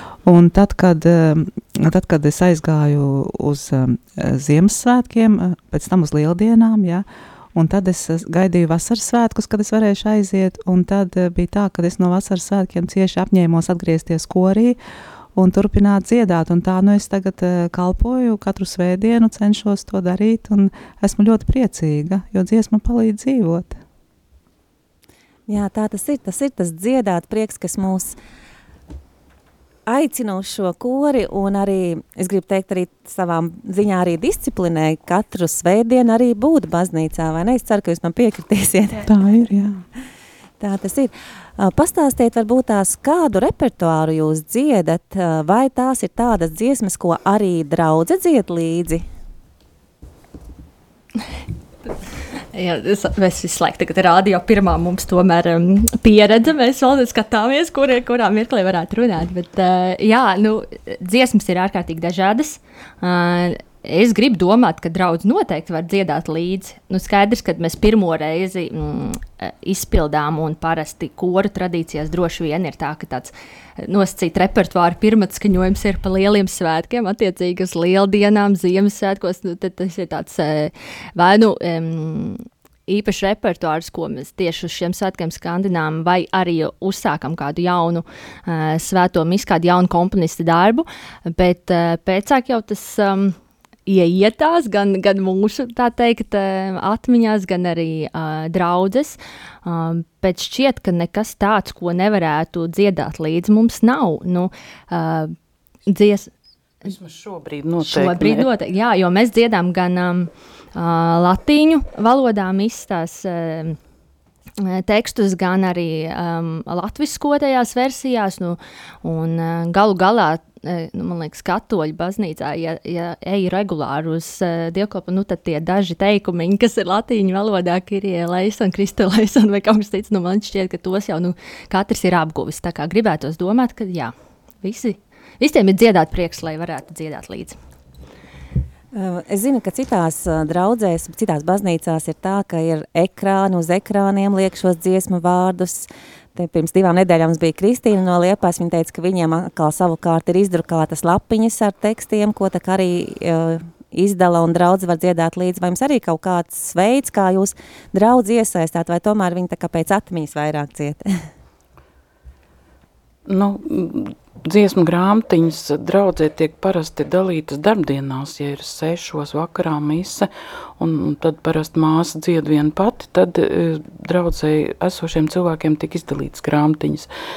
Un tad, kad uh, tad, kad es aizgāju uz um, Ziemassvētkiem, pēc tam uz Lieldienām, ja, un tad es gaidīju vasaras svētkus, kad es varēšu aiziet, tad bija tā, ka es no vasaras svētkiem cieši apņēmos atgriezties korī un turpināt dziedāt, un tā nu es tagad kalpoju katru svētdienu, cenšos to darīt, un esmu ļoti priecīga, jo dziesma palīdz dzīvot. Jā, tā tas ir, tas ir tas dziedāt prieks, kas mūs aicinu uz šo kori, un arī es gribu teikt, arī savām ziņā arī disciplinē katru svētdienu arī būt baznīcā, vai ne? Es ceru, ka jūs man piekritīsiet. Tā ir, jā. Tā tas ir. Pastāstiet varbūt tās, kādu repertuāru jūs dziedat, vai tās ir tādas dziesmas, ko arī draudze dzied līdzi? Jā, es, mēs visu laiku tagad rādio pirmā mums tomēr um, pieredze, mēs vēl skatāmies, kur, kurā mirklī varētu runāt, bet uh, jā, nu, dziesmas ir ārkārtīgi dažādas. Uh, Es gribu domāt, ka draugs noteikti var dziedāt līdzi. Nu, skaidrs, ka mēs pirmo reizi mm, izpildām, un parasti koru tradīcijās droši vien ir tā, ka tāds nosacīts repertuāra pirmatskaņojums ir pa lieliem svētkiem, attiecīgi uz lieldienām, Ziemassvētkos. Nu, tas ir tāds eh, vai nu. Um, īpašs repertuārs, ko mēs tieši uz šiem svētkiem skandinām, vai arī uzsākam kādu jaunu uh, svēto misiju, kādu jaunu komponistu darbu. Bet uh, pēcāk jau tas um, ieietās gan, gan mūsu teikt, eh, atmiņās, gan arī uh, draudzes. Um, bet šķiet, ka nekas tāds, ko nevarētu dziedāt līdz mums nav. Nu, uh, dzies... Vismaz šobrīd noteikti. Šobrīd noteikti, jā, jo mēs dziedām gan um, uh, latīņu valodā izstās. Uh, tekstus, gan arī um, latviskotajās versijās. Nu, un, uh, galu galā nu, man liekas, katoļu baznīcā, ja, ja ej regulāri uz uh, dievkalpu, nu, tad tie daži teikumi, kas ir latīņu valodā, ir ielaists, kristālais un vai kaut kas cits, nu, man šķiet, ka tos jau nu, katrs ir apguvis. Tā kā gribētos domāt, ka jā, visi, visiem ir dziedāt prieks, lai varētu dziedāt līdzi. Es zinu, ka citās draudzēs, citās baznīcās ir tā, ka ir ekrāni uz ekrāniem liek šos dziesmu vārdus, uh, Te pirms divām nedēļām bija Kristīna no Liepās. Viņa teica, ka viņiem atkal savukārt ir izdrukātas lapiņas ar tekstiem, ko tā arī uh, izdala un draudz var dziedāt līdzi. Vai jums arī kaut kāds veids, kā jūs draudz iesaistāt, vai tomēr viņi tā kā pēc atmiņas vairāk ciet? nu, dziesmu grāmatiņas draudzē tiek parasti dalītas darbdienās, ja ir sešos vakarā mise, un, tad parasti māsa dzied viena pati, tad e, draudzēji esošiem cilvēkiem tiek izdalītas grāmatiņas.